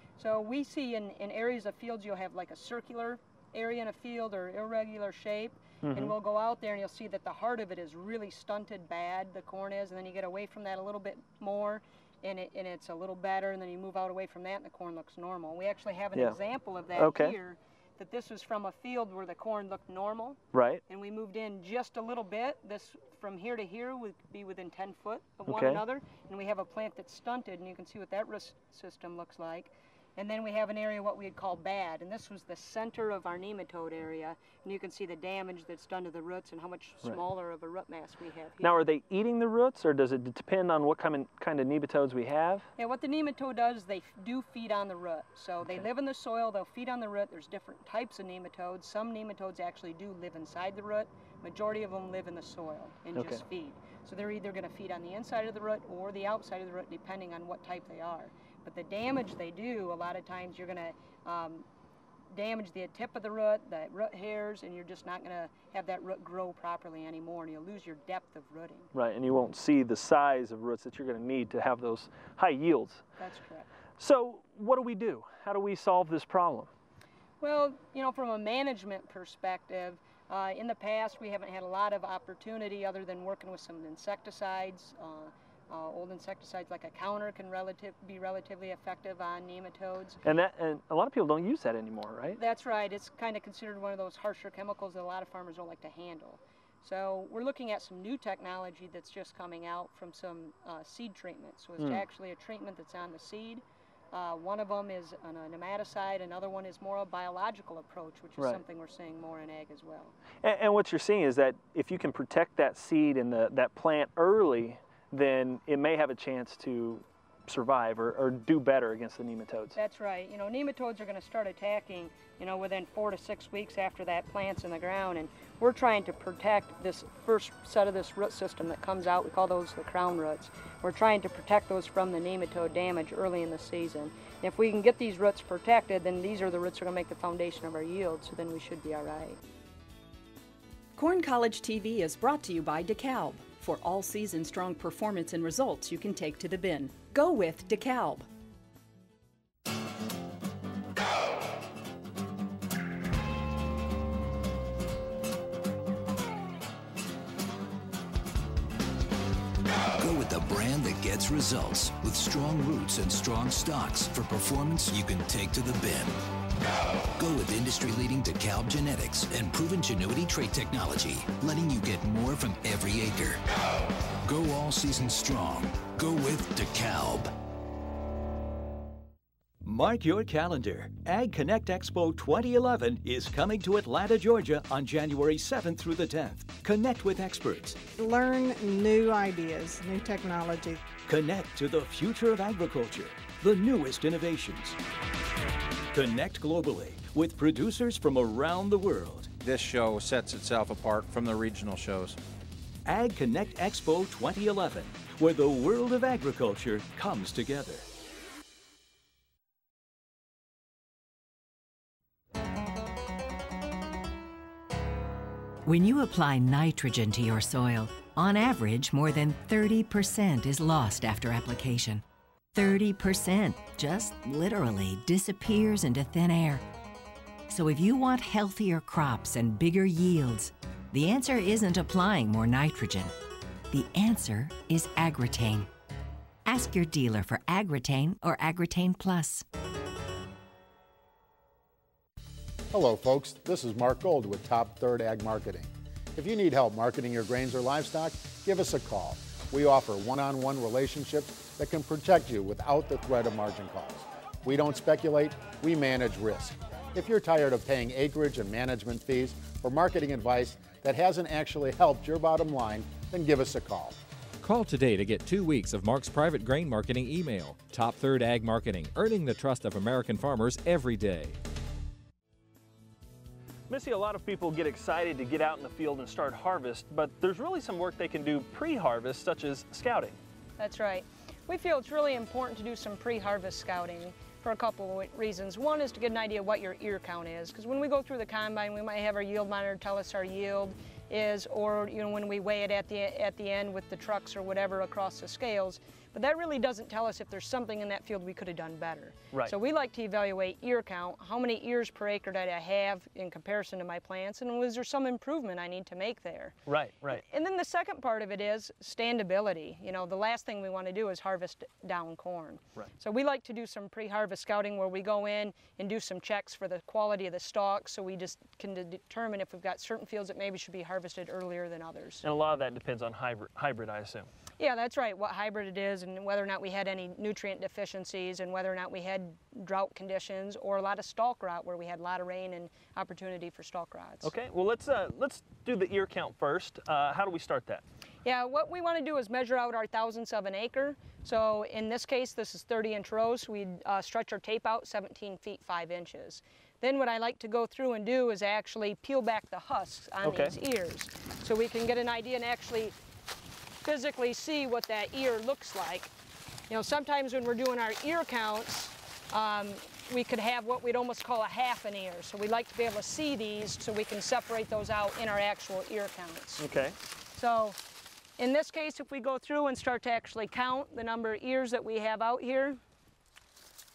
So we see in, in areas of fields you'll have like a circular area in a field or irregular shape mm-hmm. and we'll go out there and you'll see that the heart of it is really stunted bad, the corn is, and then you get away from that a little bit more and, it, and it's a little better and then you move out away from that and the corn looks normal. We actually have an yeah. example of that okay. here that this was from a field where the corn looked normal. Right. And we moved in just a little bit. This from here to here would be within 10 foot of okay. one another. And we have a plant that's stunted, and you can see what that root system looks like. And then we have an area what we'd call bad, and this was the center of our nematode area. And you can see the damage that's done to the roots and how much right. smaller of a root mass we have here. Now, are they eating the roots, or does it depend on what kind of, kind of nematodes we have? Yeah, what the nematode does, they do feed on the root. So okay. they live in the soil, they'll feed on the root. There's different types of nematodes. Some nematodes actually do live inside the root. Majority of them live in the soil and okay. just feed. So they're either going to feed on the inside of the root or the outside of the root, depending on what type they are. But the damage they do, a lot of times you're going to um, damage the tip of the root, the root hairs, and you're just not going to have that root grow properly anymore, and you'll lose your depth of rooting. Right, and you won't see the size of roots that you're going to need to have those high yields. That's correct. So what do we do? How do we solve this problem? Well, you know, from a management perspective, uh, in the past we haven't had a lot of opportunity other than working with some insecticides. Uh, uh, old insecticides like a counter can relative, be relatively effective on nematodes. And that and a lot of people don't use that anymore, right? That's right. It's kind of considered one of those harsher chemicals that a lot of farmers don't like to handle. So we're looking at some new technology that's just coming out from some uh, seed treatments. So it's mm. actually a treatment that's on the seed. Uh, one of them is on a nematicide, another one is more a biological approach, which is right. something we're seeing more in ag as well. And, and, what you're seeing is that if you can protect that seed and the, that plant early, then it may have a chance to survive or, or, do better against the nematodes. That's right. You know, nematodes are going to start attacking, you know, within four to six weeks after that plant's in the ground. And we're trying to protect this first set of this root system that comes out. We call those the crown roots. We're trying to protect those from the nematode damage early in the season. And if we can get these roots protected, then these are the roots that are going to make the foundation of our yield, so then we should be all right. Corn College TV is brought to you by DeKalb. For all season strong performance and results you can take to the bin. Go with DeKalb. Go with the brand that gets results with strong roots and strong stalks for performance you can take to the bin. Go with industry-leading DeKalb genetics and proven Genuity trait technology, letting you get more from every acre. Go all season strong. Go with DeKalb. Mark your calendar. Ag Connect Expo 2011 is coming to Atlanta, Georgia on January 7th through the 10th. Connect with experts. Learn new ideas, new technology. Connect to the future of agriculture, the newest innovations. Connect globally with producers from around the world. This show sets itself apart from the regional shows. Ag Connect Expo 2011, where the world of agriculture comes together. When you apply nitrogen to your soil, on average, more than 30% is lost after application. 30% just literally disappears into thin air. So if you want healthier crops and bigger yields, the answer isn't applying more nitrogen. The answer is Agrotain. Ask your dealer for Agrotain or Agrotain Plus. Hello, folks. This is Mark Gold with Top Third Ag Marketing. If you need help marketing your grains or livestock, give us a call. We offer one-on-one -on -one relationships that can protect you without the threat of margin calls. We don't speculate, we manage risk. If you're tired of paying acreage and management fees for marketing advice that hasn't actually helped your bottom line, then give us a call. Call today to get two weeks of Mark's private grain marketing email. Top Third Ag Marketing, earning the trust of American farmers every day. Missy, a lot of people get excited to get out in the field and start harvest, but there's really some work they can do pre-harvest, such as scouting. That's right. We feel it's really important to do some pre-harvest scouting for a couple of reasons. One is to get an idea of what your ear count is, because when we go through the combine, we might have our yield monitor tell us our yield is, or you know when we weigh it at the at the end with the trucks or whatever across the scales, but that really doesn't tell us if there's something in that field we could have done better. Right. So we like to evaluate ear count. How many ears per acre did I have in comparison to my plants? And was there some improvement I need to make there? Right, right. And then the second part of it is standability. You know, the last thing we want to do is harvest down corn. Right. So we like to do some pre-harvest scouting where we go in and do some checks for the quality of the stalk so we just can determine if we've got certain fields that maybe should be harvested earlier than others. And a lot of that depends on hybrid, hybrid I assume. Yeah, that's right, what hybrid it is and whether or not we had any nutrient deficiencies and whether or not we had drought conditions or a lot of stalk rot where we had a lot of rain and opportunity for stalk rots. Okay, well let's, uh, let's do the ear count first. Uh, how do we start that? Yeah, what we want to do is measure out our thousandths of an acre. So in this case, this is 30 inch rows. We uh, stretch our tape out 17 feet 5 inches. Then what I like to go through and do is actually peel back the husks on okay. these ears so we can get an idea and actually physically see what that ear looks like. You know, sometimes when we're doing our ear counts, um, we could have what we'd almost call a half an ear. So we like to be able to see these so we can separate those out in our actual ear counts. Okay. So in this case, if we go through and start to actually count the number of ears that we have out here,